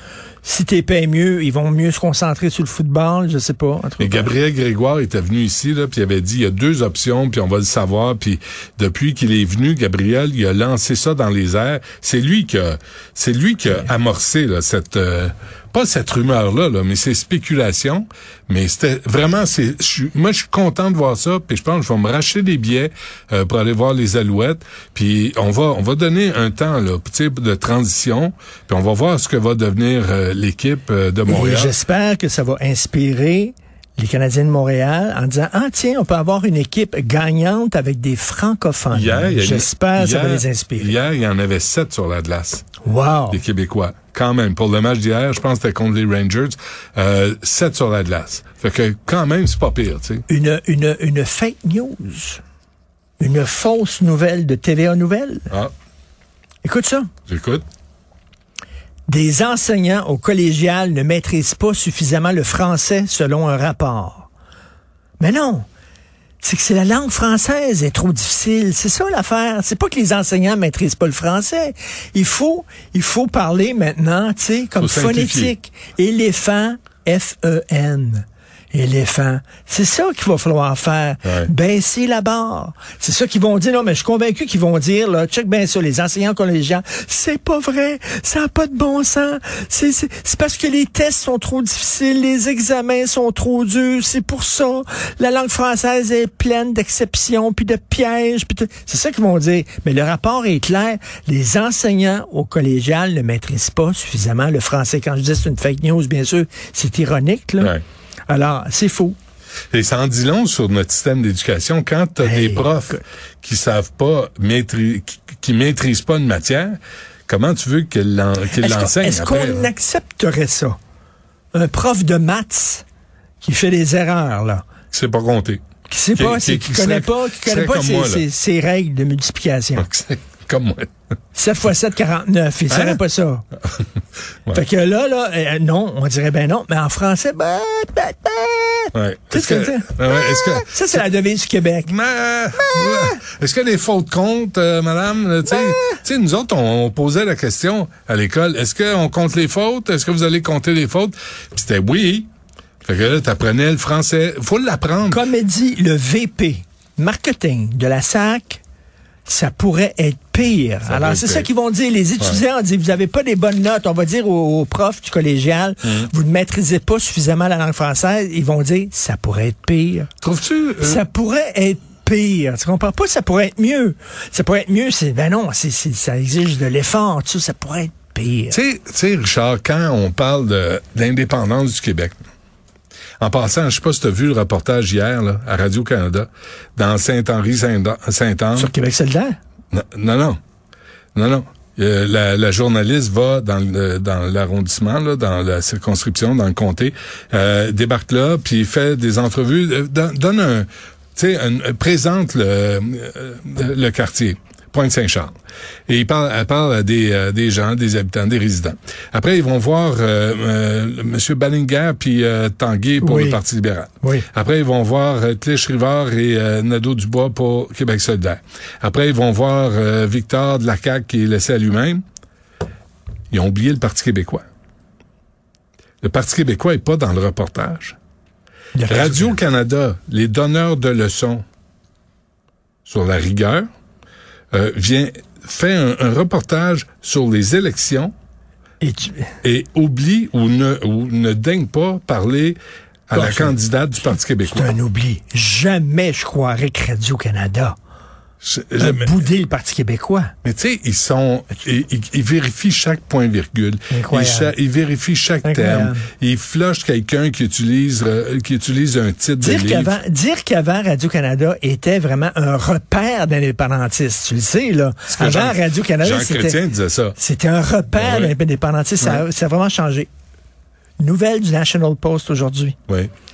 si t'es payé mieux, ils vont mieux se concentrer sur le football, je sais pas. en tout Et cas. Gabriel Grégoire était venu ici, là, puis il avait dit, il y a deux options, puis on va le savoir. Puis depuis qu'il est venu, Gabriel, il a lancé ça dans les airs. C'est lui qui a, c'est lui qui a amorcé là, cette, euh, pas cette rumeur-là, là, mais ces spéculations. Mais c'était vraiment, c'est, je suis- moi, je suis content de voir ça, puis je pense que je vais me racheter des billets euh, pour aller voir les Alouettes. Puis on va, on va donner un temps là, tu sais, de transition, puis on va voir ce que va devenir euh, l'équipe euh, de Et Montréal. J'espère que ça va inspirer les Canadiens de Montréal en disant Ah tiens, on peut avoir une équipe gagnante avec des francophones. Hier, il y a- J'espère que ça va hier- les inspirer. Oh. Hier, il y en avait sept sur la glace, Wow! les Québécois. Quand même, pour le match d'hier, je pense que c'était contre les Rangers, euh, sept sur la glace. Fait que quand même, c'est pas pire, tu sais. Une, une, une fake news. Une fausse nouvelle de TVA Nouvelle. Ah, Écoute ça. j'écoute. Des enseignants au collégial ne maîtrisent pas suffisamment le français selon un rapport. Mais non, c'est que c'est la langue française est trop difficile. C'est ça l'affaire. C'est pas que les enseignants maîtrisent pas le français. Il faut, il faut parler maintenant, tu sais, comme Faut simplifier. phonétique. Éléphant, F-E-N. E éléphant. C'est ça qu'il va falloir faire. Ouais. Baisser la barre. C'est ça qu'ils vont dire. Non, mais je suis convaincu qu'ils vont dire, là, check bien ça, les enseignants collégiens, c'est pas vrai, ça n'a pas de bon sens. C'est c'est- c'est parce que les tests sont trop difficiles, les examens sont trop durs, c'est pour ça. La langue française est pleine d'exceptions, puis de pièges. puis de- C'est ça qu'ils vont dire. Mais le rapport est clair. Les enseignants au collégial ne maîtrisent pas suffisamment le français. Quand je dis c'est une fake news, bien sûr, c'est ironique. Là. Ouais. Alors, c'est faux. Et ça en dit long sur notre système d'éducation. Quand t'as Hey, des profs qui savent pas maîtris- qui, qui maîtrisent pas une matière, comment tu veux qu'ils l'en- qu'ils Est-ce qu'on- l'enseignent Est-ce qu'on après, hein. là? accepterait ça? Un prof de maths qui fait des erreurs, là. C'est pas compté. Qui sait Qui- pas, qui- c'est- qui, qui connaît serait- pas, qui serait connaît pas comme ses, moi, là. ses- ses règles de multiplication. Donc, c'est Comme moi. 7 x 7, 49. Il Hein? saurait pas ça. Ouais. Fait que là, là, euh, non, on dirait ben non, mais en français, ben, ben, ben. Ouais. Tu sais ce Est-ce que je veux dire? Ouais, ouais, est-ce que- Ça, c'est la devise du Québec. Mais, ouais. Est-ce que les fautes comptent, euh, madame? là, Tu sais, Ben. tu sais, nous autres, on, on posait la question à l'école. Est-ce qu'on compte les fautes? Est-ce que vous allez compter les fautes? Puis c'était oui. Fait que là, t'apprenais le français. Faut l'apprendre. Comme dit le VP marketing de la SAC, ça pourrait être pire. Ça Alors, peut c'est être ça pire. qu'ils vont dire. Les étudiants disent, vous avez pas des bonnes notes. On va dire aux, aux profs du collégial, Hum. vous ne maîtrisez pas suffisamment la langue française. Ils vont dire, ça pourrait être pire. Trouves-tu? euh, Ça pourrait être pire. Tu comprends pas? Ça pourrait être mieux. Ça pourrait être mieux, c'est, ben non, c'est, c'est- ça exige de l'effort. tout ça, ça pourrait être pire. Tu sais- tu sais, Richard, quand on parle de l'indépendance du Québec, en passant, je sais pas si tu as vu le reportage hier là, à Radio-Canada, dans Saint-Henri-Saint-Anne. Sur Québec solidaire? Non, non, non. Non, non. Euh, la, la journaliste va dans le- dans l'arrondissement, là, dans la circonscription, dans le comté, euh, débarque là, puis fait des entrevues, euh, don- donne un, tu sais, un- euh, présente le, euh, le quartier. Pointe-Saint-Charles. Et il parle, elle parle à des, euh, des gens, des habitants, des résidents. Après, ils vont voir euh, euh, M. Ballinger puis euh, Tanguay pour Oui. le Parti libéral. Oui. Après, ils vont voir euh, Clich Rivard et euh, Nadeau-Dubois pour Québec solidaire. Après, ils vont voir euh, Victor de la CAQ qui est laissé à lui-même. Ils ont oublié le Parti québécois. Le Parti québécois est pas dans le reportage. De Radio-Canada, les donneurs de leçons sur la rigueur, euh, vient, fait un, un reportage sur les élections Et tu- et oublie ou ne, ou ne daigne pas parler à Non, la c'est- candidate du Parti c'est québécois. un oubli. Jamais je croirais que Radio-Canada. Je- a je- mais- boudé le Parti québécois. Mais tu sais, ils sont, ils, ils- ils vérifient chaque point virgule. Ils, Incroyable. cha- ils vérifient chaque Incroyable. terme. Ils flushent quelqu'un qui utilise, euh, qui utilise un titre Dire de livre. qu'avant, dire qu'avant Radio-Canada était vraiment un repère d'indépendantistes, tu le sais, là. que Avant Jean- Radio-Canada, Jean Chrétien Ben c'était, disait ça. c'était un repère Ouais. d'indépendantistes. Ça, a- ça a vraiment changé. Nouvelle du National Post aujourd'hui. Oui.